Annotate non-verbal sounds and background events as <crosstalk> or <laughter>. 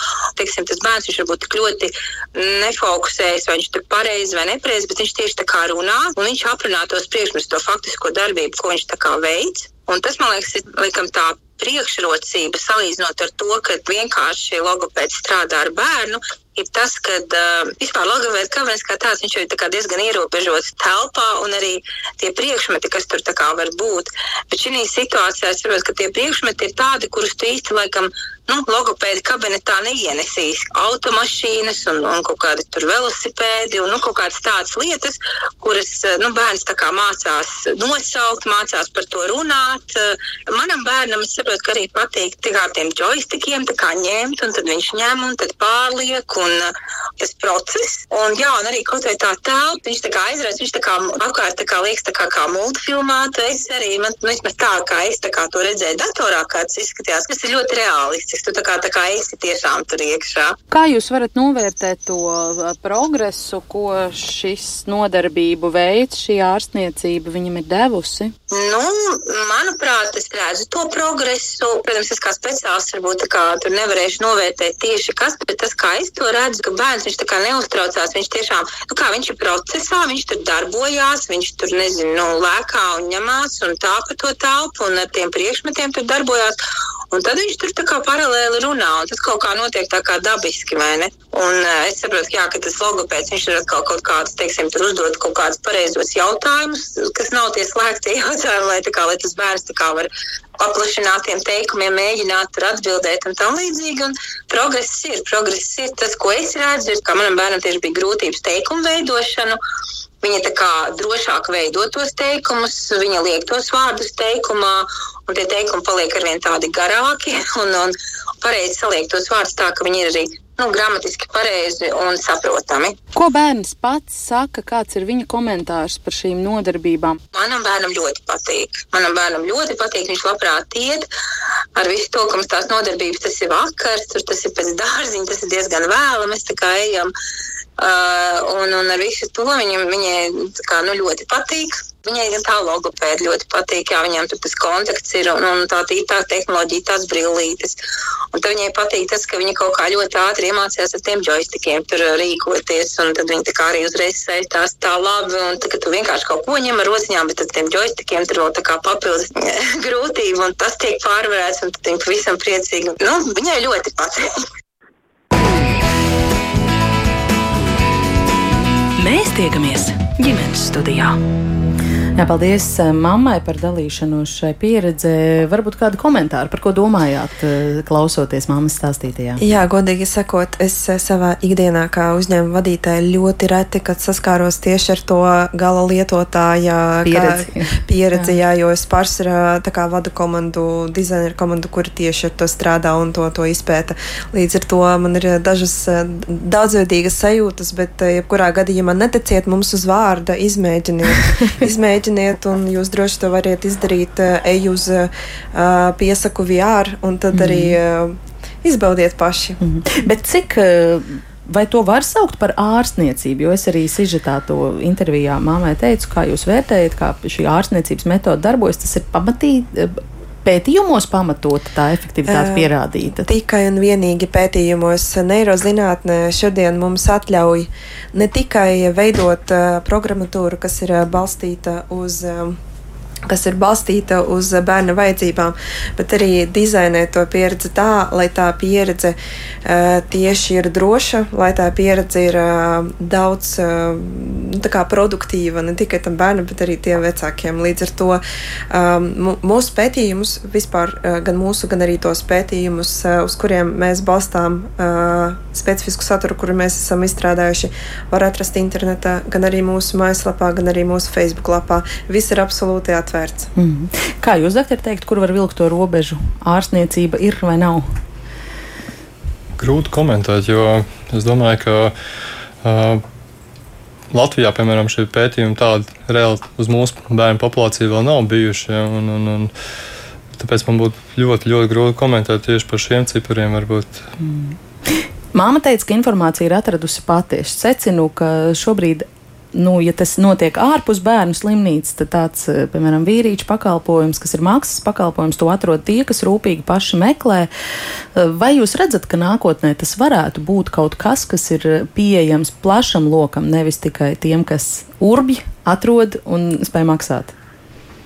Teiksim, tas bērns viņš varbūt tik ļoti nefokusējas, vai viņš tur pareizi vai nepareizi, bet viņš tieši tā kā runā, un viņš aprunā tos priekšmetus, to faktisko darbību, ko viņš tā kā veids. Un tas, man liekas, ir laikam tā priekšrocība salīdzinot ar to, ka vienkārši logopēds strādā ar bērnu, ir tas, ka uh, vispār logopēds kabinets kā tāds, viņš ir tā diezgan ierobežots telpā un arī tie priekšmeti, kas tur var būt. Bet šī situācijā es saprotu, ka tie priekšmeti ir tādi, kurus tu īsti laikam nu, logopēdi kabinetā neienesīs automašīnas un, un kaut kādi tur velosipēdi un nu, kaut kādas tādas lietas, kuras nu, bērns mācās nosaukt, mācās par to runāt. Manam bērnam es saprotu, ka arī patīk kā tiem joystikiem ņemt, un tad viņš ņem un pārliek. Un, tas process, un, jā, un arī kaut vai tā telpa, viņš tā kā aizraujas, viņš tā kā apkārt tā kā liekas tā kā, kā multfilmāta. Es arī, man, nu, vismaz tā, kā es tā kā to redzēju datorā, kā tas izskatījās, tas ir ļoti reālistiski noticis. Tu tā kā, tā kā esi tiešām tur iekšā. Kā jūs varat novērtēt to uh, progresu, ko šis nodarbību veids, šī ārstniecība viņam ir devusi? Nu, manuprāt, es redzu to progresu. Protams, es kā speciālists varbūt kā, tur nevarēšu novērtēt tieši kas, bet tas, kā es to redzu, ka bērns viņš tā kā neuztraucās, viņš tiešām, nu kā viņš ir procesā, viņš tur darbojās, viņš tur, nezinu, nu, lēkā un ņemās un tā pa to telpu un ar tiem priekšmetiem tur darbojās. Un tad viņš tur tā kā paralēli runā, un tas kaut kā notiek tā kā dabiski, vai ne? Un uh, es saprotu, jā, ka tas logopēds, viņš ir atkal kaut kāds, teiksim, tur uzdot kaut kādus pareizos jautājumus, kas nav tie slēgtie <laughs> jautājumi, lai, kā, lai tas bērns tā kā var paplašinātiem teikumiem mēģināt atbildēt un tam līdzīgi. Un progress ir, progress ir. Tas, ko es redzu, ir, ka manam bērnam tieši bija grūtības teikumu veidošanu. Viņa tā kā drošāk veido tos teikumus, viņa liek tos vārdus teikumā, un tie teikumi paliek arvien tādi garāki <laughs> un, un pareizi saliek tos vārdus tā, ka viņi ir arī nu, gramatiski pareizi un saprotami. Ko bērns pats saka, kāds ir viņa komentārs par šīm nodarbībām? Manam bērnam ļoti patīk. Manam bērnam ļoti patīk. Viņš labprāt iet ar visu to, ka mums tās nodarbības tas ir vakars, tur tas ir pēc dārziņa, tas ir diezgan vēlu. Mēs tā kā ejam Uh, un, un ar visu to viņam, viņai kā, nu, ļoti patīk. Viņai gan tā logopēda ļoti patīk, jā, viņam tur tas kontakts ir un, un tā tā tehnoloģija, tās brillītes. Un tad viņai patīk tas, ka viņa kaut kā ļoti ātri iemācījās ar tiem joystikiem tur rīkoties. Un tad viņa tā kā arī uzreiz sēž tās tā labi. Un tad, kad tu vienkārši kaut ko ņem ar rociņām, bet ar tiem joystikiem tur vēl tā kā papildus <laughs> grūtība un tas tiek pārvarēts un tad viņa pavisam priecīgi. Nu, viņai ļoti patīk. Mēs tiekamies ģimenes studijā. Jā, paldies eh, mammai par dalīšanos šai pieredzē. Varbūt kādu komentāru, par ko domājāt, eh, klausoties mammas stāstītajā? Jā, godīgi sakot, es eh, savā ikdienā kā uzņēmuma vadītāja ļoti reti, kad saskāros tieši ar to gala lietotāja pieredzi. pieredzi jā. jā, jo es pārsvarā vadu komandu, dizaineru komandu, kuri tieši ar to strādā un to, to izpēta. Līdz ar to man ir dažas daudzveidīgas sajūtas, bet jebkurā gadījumā neticiet mums uz vārda, izmēģiniet. <laughs> izmēģiniet mēģiniet, un jūs droši to variet izdarīt, eh, ej uz uh, piesaku VR, un tad mm. arī uh, izbaudiet paši. Mm. Bet cik Vai to var saukt par ārstniecību? Jo es arī sižetā to intervijā māmai teicu, kā jūs vērtējat, kā šī ārstniecības metode darbojas. Tas ir pamatīgi pētījumos pamatota tā efektivitāte uh, pierādīta? Tikai un vienīgi pētījumos. Neirozinātne šodien mums atļauj ne tikai veidot uh, programmatūru, kas ir uh, balstīta uz. Uh, kas ir balstīta uz bērna vajadzībām, bet arī dizainēt to pieredzi tā, lai tā pieredze uh, tieši ir droša, lai tā pieredze ir uh, daudz uh, produktīva ne tikai tam bērnam, bet arī tiem vecākiem. Līdz ar to um, mūsu pētījumus, vispār uh, gan mūsu, gan arī tos pētījumus, uh, uz kuriem mēs balstām uh, specifisku saturu, kuru mēs esam izstrādājuši, var atrast internetā, gan arī mūsu mājaslapā, gan arī mūsu Facebook lapā. Viss ir absolūti atvērts atvērts. Mm. Kā jūs, doktor, teikt, kur var vilkt to robežu? Ārstniecība ir vai nav? Grūti komentēt, jo es domāju, ka uh, Latvijā, piemēram, šie pētījumi tādi reāli uz mūsu bērnu populāciju vēl nav bijuši. Ja, un, un, un, tāpēc man būtu ļoti, ļoti grūti komentēt tieši par šiem cipariem. Varbūt. Mm. Māma teica, ka informācija ir atradusi pati. Es secinu, ka šobrīd nu, ja tas notiek ārpus bērnu slimnīcas, tad tāds, eh, piemēram, vīriešu pakalpojums, kas ir maksas pakalpojums, to atrod tie, kas rūpīgi paši meklē. Eh, vai jūs redzat, ka nākotnē tas varētu būt kaut kas, kas ir pieejams plašam lokam, nevis tikai tiem, kas urbji atrod un spēj maksāt?